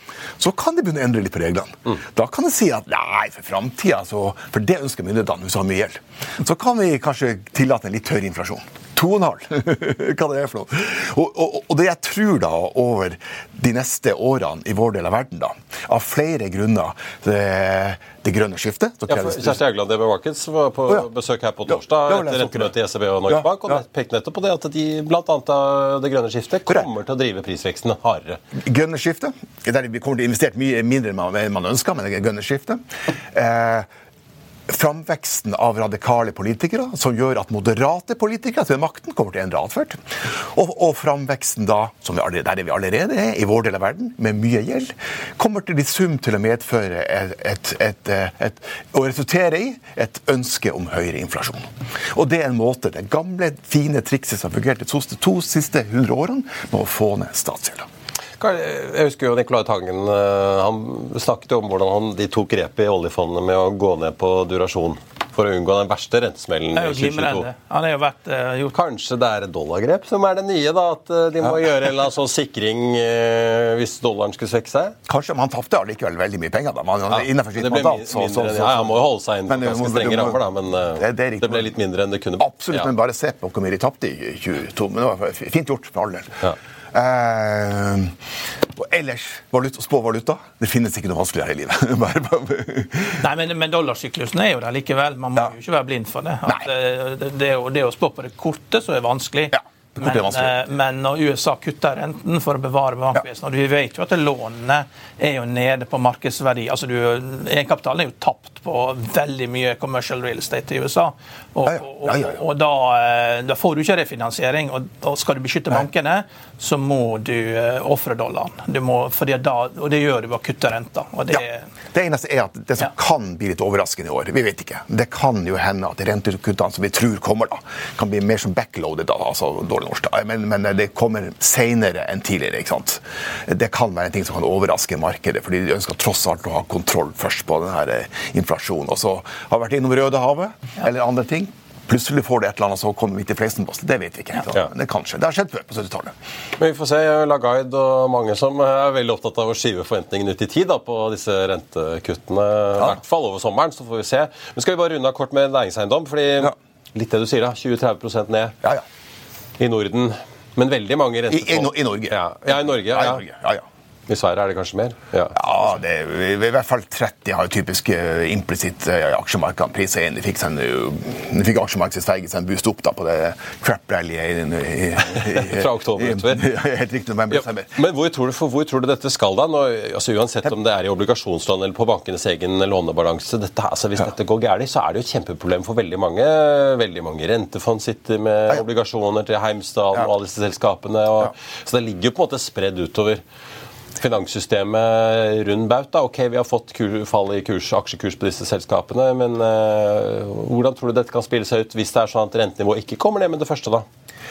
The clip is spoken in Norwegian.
så kan de begynne å endre litt på reglene. Mm. Da kan de si at nei, for framtida, for det ønsker myndighetene hvis du har mye gjeld, så kan vi kanskje tillate en litt høyere inflasjon. 2,5. Hva det er for noe. Og, og, og, det jeg tror da over de neste årene i vår del av verden, da, av flere grunner det, det grønne skiftet ja, Kjersti Haugland i Markets var på ja. besøk her på torsdag ja, etter rentemøtet i SEB og Norges Bank, og pekte nettopp på det at de bl.a. det grønne skiftet kommer til å drive prisveksten hardere. Grønne skiftet, der vi kommer til å investere mye mindre enn man ønsker, men det grønne skiftet. Eh, framveksten av radikale politikere, som gjør at moderate politikere til makten kommer til å endre atferd. Og, og framveksten da, som vi allerede, der vi allerede er, i vår del av verden, med mye gjeld, kommer til i sum til å medføre et, resultere i et ønske om høyere inflasjon. Og det er en måte, det gamle, fine trikset som har fungert de to siste hundre årene, med å få ned statsgjelda. Jeg husker jo Nicolai Tangen eh, han snakket om hvordan han, de tok grepet i oljefondet med å gå ned på durasjon. for å unngå den verste rentesmellen i 2022. Han er jo vært uh, gjort Kanskje det er dollargrep som er det nye? da, At eh, de må gjøre en eller annen sånn sikring uh, hvis dollaren skulle svekke seg? Kanskje, men han tapte allikevel veldig mye penger. da. Man, Ja, innenfor sitt mandat, så- så- så- ja, Han må jo holde seg innenfor ganske strenge rammer, da, men uh, det- det det ble litt mindre enn det kunne Absolutt, Ja. men bare se på hvor mye de tapte i 2022. Men det var fint gjort, for all del. Ja. Eh, og ellers, valuta, spå valuta. Det finnes ikke noe vanskeligere i livet. Nei, men, men dollarsyklusen er jo der likevel. Man må Ja. jo ikke være blind for det. At, eh, det, det, å, det å spå på det korte så er vanskelig. Ja, det men, eh, men når USA kutter renten for å bevare bankvesenet Og vi vet jo at lånene er jo nede på markedsverdi. altså du, Egenkapitalen er jo tapt på veldig mye commercial real estate i USA. Og, ja. og, og da, eh, da får du ikke refinansiering. Og, og skal du beskytte bankene, så må du uh, ofre dollaren. Du må, da, og det gjør du ved å kutte renta. Og det, Ja. Det eneste er at det som Ja. kan bli litt overraskende i år, vi vet ikke. Det kan jo hende at rentekuttene som vi tror kommer, da, kan bli mer som backloaded, da, altså dårlig norsk. da. Men, men det kommer senere enn tidligere. ikke sant? Det kan være en ting som kan overraske markedet, fordi de ønsker tross alt å ha kontroll først på denne eh, inflasjonen. Og så har vi vært innom Rødehavet eller andre ting. Plutselig får det et eller annet så kommer midt i fleisen på oss. Det vet vi ikke. Ja. Det kan skje. Det har skjedd før på 70-tallet. Men vi får se. Lagaid og mange som er veldig opptatt av å skyve forventningene ut i tid da, på disse rentekuttene. I hvert fall over sommeren, så får vi se. Men skal vi bare runde av kort med næringseiendom? fordi Ja. Litt det du sier, da. 20-30 ned Ja, ja. I Norden. Men veldig mange I, i, No- I Norge. Ja, ja i Norge. Ja, i Ja, Norge. Ja, ja. I Sverige er det kanskje mer? Ja. Ja, det, er- i hvert fall 30 har typisk uh, implisitt uh, aksjemarkedene priset inn. De fikk, seg de fikk aksjemarkedet i Sverige en boost opp da på det crap-rallyet Fra oktober utover. Helt riktig, november, Ja, men hvor tror, du, for hvor tror du dette skal da? Når, altså Uansett om det er i obligasjonslån eller på bankenes egen lånebalanse. Dette, altså hvis dette går galt, så er det jo et kjempeproblem for veldig mange. Veldig mange rentefond sitter med Ja, ja. obligasjoner til Heimsdal Ja. og alle disse selskapene. Og, Så det ligger jo på en måte spredd utover. Finanssystemet rund baut. da. Ok, vi har fått fall i kurs, aksjekurs på disse selskapene, men uh, hvordan tror du dette kan spille seg ut hvis det er sånn at rentenivået ikke kommer ned med det første? da?